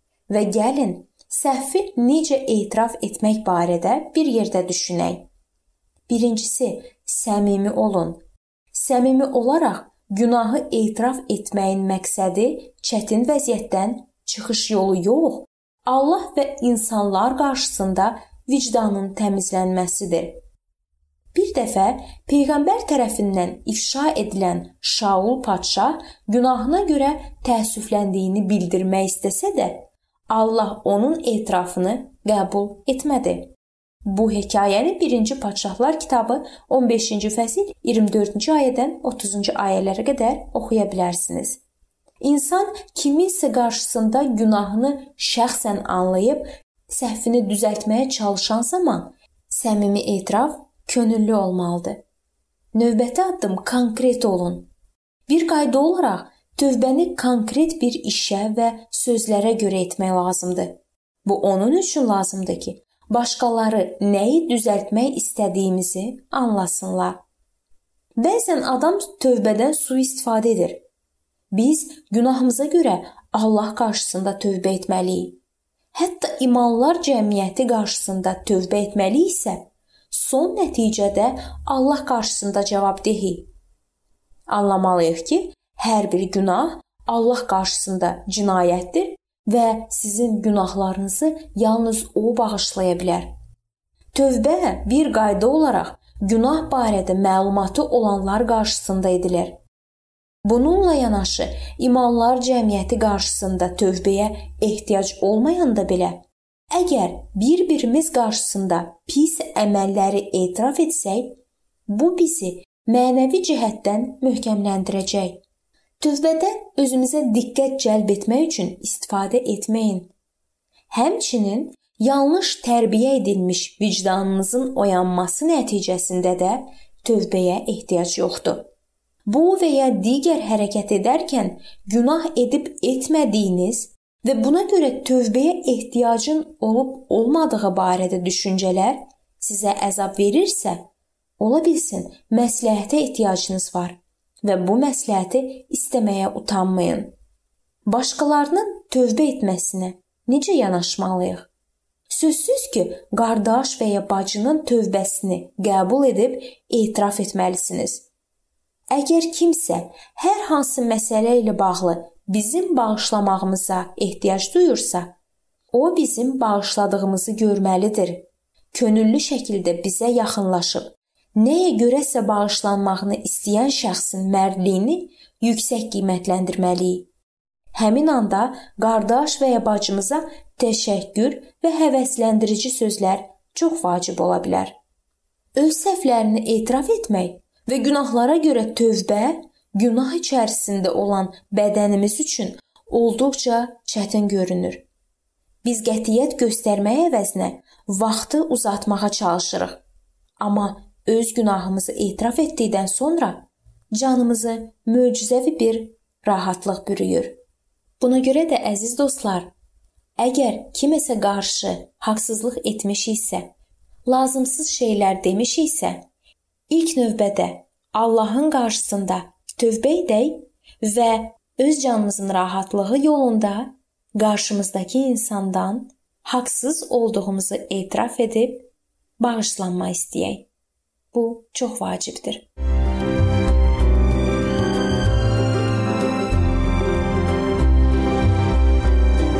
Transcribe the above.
Və gəlin səhvi necə etiraf etmək barədə bir yerdə düşünək. Birincisi, səmimi olun. Səmimi olaraq günahı etiraf etməyin məqsədi çətin vəziyyətdən çıxış yolu yox, Allah və insanlar qarşısında vicdanın təmizlənməsidir. Bir dəfə peyğəmbər tərəfindən ifşa edilən Şaul padşah günahına görə təəssüfləndiyini bildirmək istəsə də, Allah onun etirafını qəbul etmədi. Bu hekayəni 1-ci Padşahlar kitabı 15-ci fəsil 24-cü ayədən 30-cu ayələrə qədər oxuya bilərsiniz. İnsan kiminsə qarşısında günahını şəxsən anlayıb səhvini düzəltməyə çalışan zaman səmimi etiraf könüllü olmalıdır. Növbəti addım konkret olun. Bir qayda olaraq tövbəni konkret bir işə və sözlərə görə etmək lazımdır. Bu onun üçün lazımdır ki, başqaları nəyi düzəltmək istədiyimizi anlasınlar. Bəzən adam tövbədən sui-istifadə edir. Biz günahımıza görə Allah qarşısında tövbə etməliyik. Hətta imanlar cəmiyyəti qarşısında tövbə etməliyiksə, son nəticədə Allah qarşısında cavabdehik. Anlamalıyıq ki, hər bir günah Allah qarşısında cinayətdir və sizin günahlarınızı yalnız o bağışlaya bilər. Tövbə bir qayda olaraq günah barədə məlumatı olanlar qarşısında edilir. Bununla yanaşı imanlar cəmiyyəti qarşısında tövbəyə ehtiyac olmayanda belə əgər bir-birimiz qarşısında pis əməlləri etiraf etsək, bu bizi mənəvi cəhətdən möhkəmləndirəcək. Tövbədə özümüzə diqqət cəlb etmək üçün istifadə etməyin. Həmçinin yanlış tərbiyə edilmiş vicdanınızın oyanması nəticəsində də tövbəyə ehtiyac yoxdur. Bu və ya digər hərəkət edərkən günah edib etmədiyiniz və buna görə tövbəyə ehtiyacın olub olmadığı barədə düşüncələr sizə əzab verirsə, ola bilsin məsləhətə ehtiyacınız var və bu məsləhəti istəməyə utanmayın. Başqalarının tövbə etməsinə necə yanaşmalıyıq? Sözsüz ki, qardaş və ya bacının tövbəsini qəbul edib etiraf etməlisiniz. Əgər kimsə hər hansı məsələ ilə bağlı bizim bağışlamağımıza ehtiyac duyursa, o bizim bağışladığımızı görməlidir. Könüllü şəkildə bizə yaxınlaşıb nəyə görəsə bağışlanmağını istəyən şəxsin mərdliyini yüksək qiymətləndirməliyik. Həmin anda qardaş və ya bacımıza təşəkkür və həvəsləndirici sözlər çox vacib ola bilər. Öz səhvlərini etiraf etmək və günahlara görə tövbə günah içərisində olan bədənimiz üçün olduqca çətin görünür. Biz qətiyyət göstərmək əvəzinə vaxtı uzatmağa çalışırıq. Amma öz günahımızı etiraf etdikdən sonra canımızı möcüzəvi bir rahatlıq bürüyür. Buna görə də əziz dostlar, əgər kiməsə qarşı haqsızlıq etmişiksə, lazımsız şeylər demişiksə, İlk növbədə Allahın qarşısında tövbə edək və öz canımızın rahatlığı yolunda qarşımızdakı insandan haqsız olduğumuzu etiraf edib bağışlanma istəyək. Bu çox vacibdir.